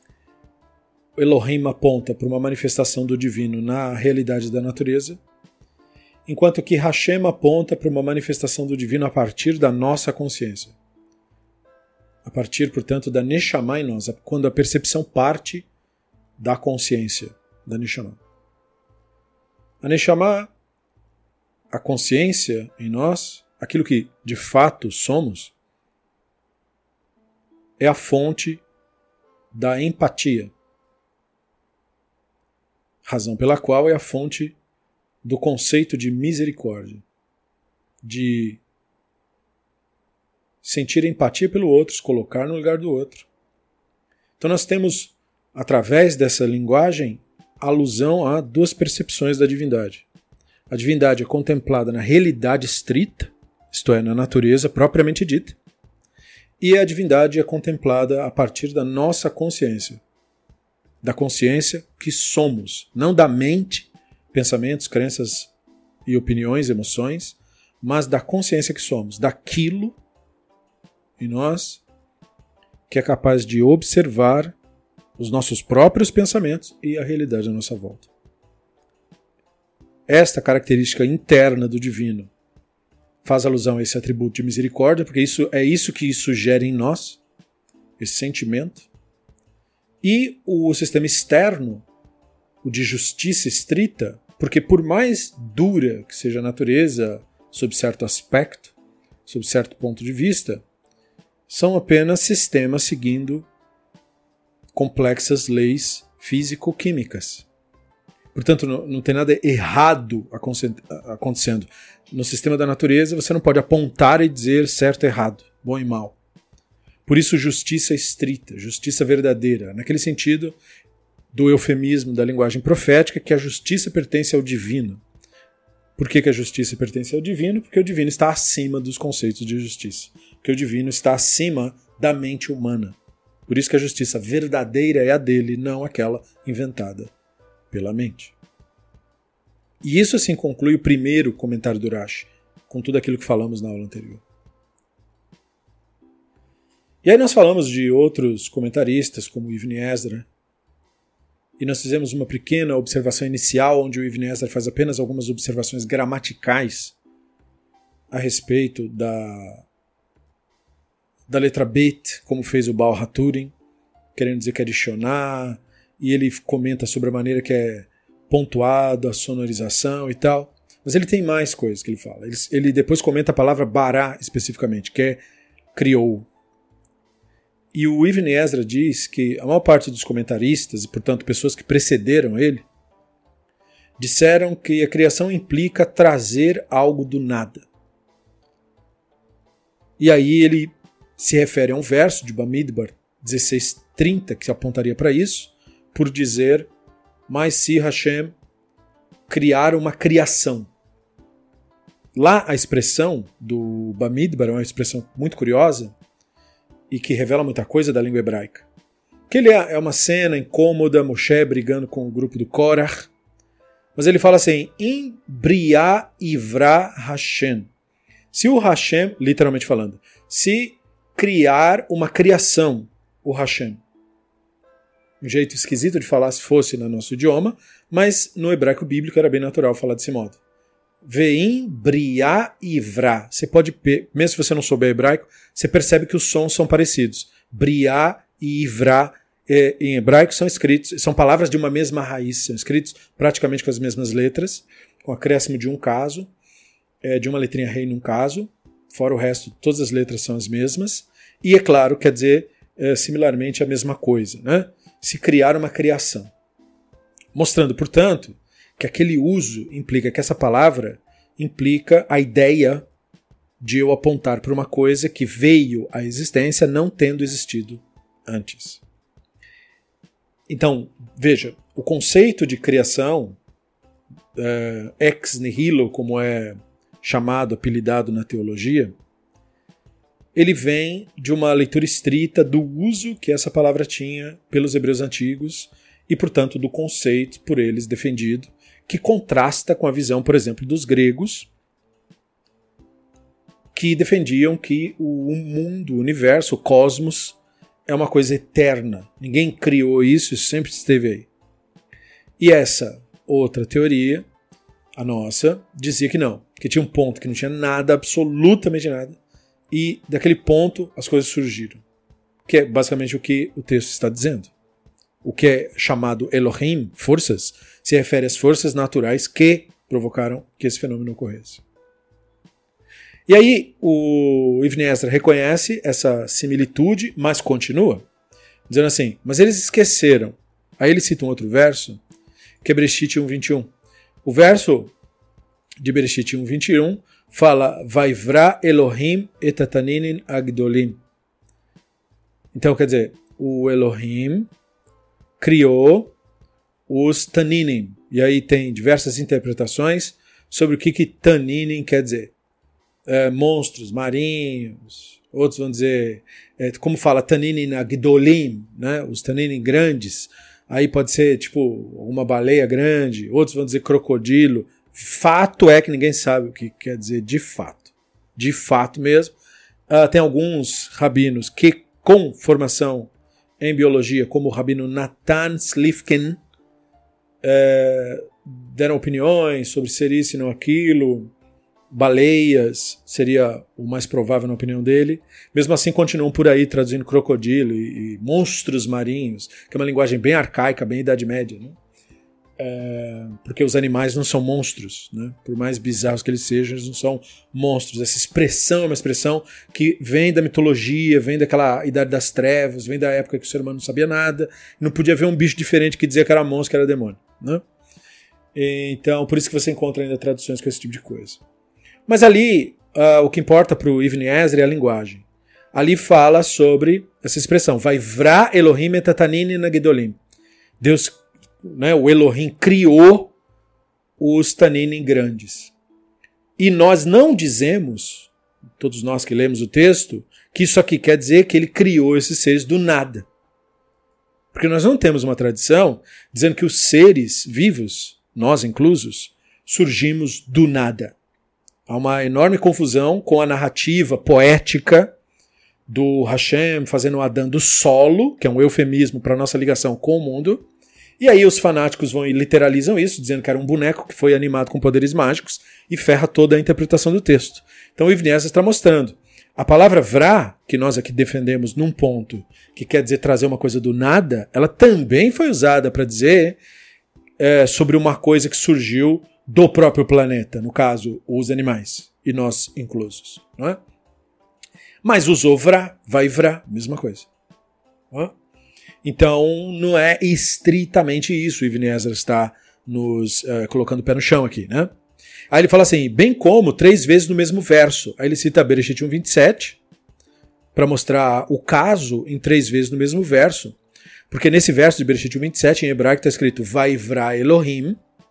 Elohim aponta para uma manifestação do divino na realidade da natureza, enquanto que Hashem aponta para uma manifestação do divino a partir da nossa consciência. A partir, portanto, da Neshama em nós, quando a percepção parte da consciência da Neshama. A Neshama, a consciência em nós, aquilo que de fato somos, é a fonte da empatia. Razão pela qual é a fonte do conceito de misericórdia, de sentir empatia pelo outro, se colocar no lugar do outro. Então nós temos, através dessa linguagem, alusão a duas percepções da divindade. A divindade é contemplada na realidade estrita, isto é, na natureza propriamente dita, e a divindade é contemplada a partir da nossa consciência, da consciência que somos, não da mente pensamentos, crenças e opiniões, emoções, mas da consciência que somos, daquilo em nós que é capaz de observar os nossos próprios pensamentos e a realidade à nossa volta. Esta característica interna do divino faz alusão a esse atributo de misericórdia, porque isso é isso que isso gera em nós, esse sentimento. E o sistema externo, o de justiça estrita, porque por mais dura que seja a natureza, sob certo aspecto, sob certo ponto de vista, são apenas sistemas seguindo complexas leis físico-químicas. Portanto, não, não, tem nada errado acontecendo. No sistema da natureza, você não pode apontar e dizer certo e errado, bom e mal. Por isso, justiça estrita, justiça verdadeira. Naquele sentido, do eufemismo da linguagem profética que a justiça pertence ao divino. Por que, que, a justiça pertence ao divino? Porque o divino está acima dos conceitos de justiça. Porque o divino está acima da mente humana. Por isso que a justiça verdadeira é a dele, não aquela inventada pela mente. E isso assim conclui o primeiro comentário do Rashi, com tudo aquilo que falamos na aula anterior. E aí nós falamos de outros comentaristas, como Ibn Ezra, e nós fizemos uma pequena observação inicial, onde o Ibn Ezra faz apenas algumas observações gramaticais a respeito da, da letra Bet, como fez o Baal Haturin, querendo dizer que é adicionar, e ele comenta sobre a maneira que é pontuado, a sonorização e tal. Mas ele tem mais coisas que ele fala. Ele, ele depois comenta a palavra bará especificamente, que é criou, e o Ibn Ezra diz que a maior parte dos comentaristas, e portanto pessoas que precederam ele, disseram que a criação implica trazer algo do nada. E aí ele se refere a um verso de Bamidbar 16:30 que apontaria para isso, por dizer: "Mas se Hashem criar uma criação". Lá a expressão do Bamidbar é uma expressão muito curiosa, e que revela muita coisa da língua hebraica. Que ele é, é uma cena incômoda, Moshe brigando com o grupo do Korah, mas ele fala assim: "In bria ivra Hashem". Se o Hashem, literalmente falando, se criar uma criação, o Hashem. Um jeito esquisito de falar se fosse no nosso idioma, mas no hebraico bíblico era bem natural falar desse modo. Veim, briá e vrá. Você pode, mesmo se você não souber hebraico, você percebe que os sons são parecidos. Briá e ivrá é, em hebraico são escritos, são palavras de uma mesma raiz, são escritos praticamente com as mesmas letras, com acréscimo de um caso, é, de uma letrinha rei num caso, fora o resto, todas as letras são as mesmas, e é claro, quer dizer é, similarmente a mesma coisa, né? Se criar uma criação. Mostrando, portanto, que aquele uso implica que essa palavra implica a ideia de eu apontar para uma coisa que veio à existência não tendo existido antes. Então, veja, o conceito de criação, é, ex nihilo, como é chamado, apelidado na teologia, ele vem de uma leitura estrita do uso que essa palavra tinha pelos hebreus antigos e, portanto, do conceito por eles defendido, que contrasta com a visão, por exemplo, dos gregos, que defendiam que o mundo, o universo, o cosmos, é uma coisa eterna. Ninguém criou isso, isso sempre esteve aí. E essa outra teoria, a nossa, dizia que não, que tinha um ponto que não tinha nada, absolutamente nada, e daquele ponto as coisas surgiram. Que é basicamente o que o texto está dizendo. O que é chamado Elohim, forças, se refere às forças naturais que provocaram que esse fenômeno ocorresse. E aí o Ibn Ezra reconhece essa similitude, mas continua, dizendo assim, mas eles esqueceram. Aí ele cita um outro verso, que é Bereshit 1.21. O verso de Bereshit 1.21 fala, Vaivra Elohim etataninin agdolim. Então, quer dizer, o Elohim criou os taninim. E aí tem diversas interpretações sobre o que, que taninim quer dizer é, monstros marinhos, outros vão dizer, é, como fala, taninin agdolim, né, os taninin grandes, aí pode ser tipo uma baleia grande, outros vão dizer crocodilo. Fato é que ninguém sabe o que quer dizer de fato. De fato mesmo. Uh, tem alguns rabinos que, com formação em biologia, como o rabino Nathan Slifkin, é, deram opiniões sobre ser isso e não aquilo baleias seria o mais provável na opinião dele. Mesmo assim, continuam por aí traduzindo crocodilo e, e monstros marinhos, que é uma linguagem bem arcaica, bem Idade Média, né? É, porque os animais não são monstros, né? por mais bizarros que eles sejam, eles não são monstros. Essa expressão é uma expressão que vem da mitologia, vem daquela idade das trevas, vem da época que o ser humano não sabia nada, não podia ver um bicho diferente que dizia que era monstro, que era demônio. Né? Então, por isso que você encontra ainda traduções com esse tipo de coisa. Mas ali, uh, o que importa para o Ibn Ezra é a linguagem. Ali fala sobre essa expressão, vai vra Elohim etatanini nagedolim. Deus, né, o Elohim criou os taninim grandes. E nós não dizemos, todos nós que lemos o texto, que isso aqui quer dizer que ele criou esses seres do nada. Porque nós não temos uma tradição dizendo que os seres vivos, nós inclusos, surgimos do nada. Há uma enorme confusão com a narrativa poética do Hashem fazendo o Adão do solo, que é um eufemismo para a nossa ligação com o mundo. E aí os fanáticos vão e literalizam isso, dizendo que era um boneco que foi animado com poderes mágicos e ferra toda a interpretação do texto. Então o Ivnias está mostrando. A palavra vrá, que nós aqui defendemos num ponto, que quer dizer trazer uma coisa do nada, ela também foi usada para dizer é, sobre uma coisa que surgiu do próprio planeta, no caso, os animais, e nós inclusos. Não é? Mas usou vrá, vai vrá, mesma coisa. Não é? Então, não é estritamente isso. O Ibn Ezra está nos uh, colocando o pé no chão aqui, né? Aí ele fala assim, bem como três vezes no mesmo verso. Aí ele cita Bereshit 1.27 para mostrar o caso em três vezes no mesmo verso. Porque nesse verso de Bereshit 1.27, em hebraico está escrito Vaivra Elohim,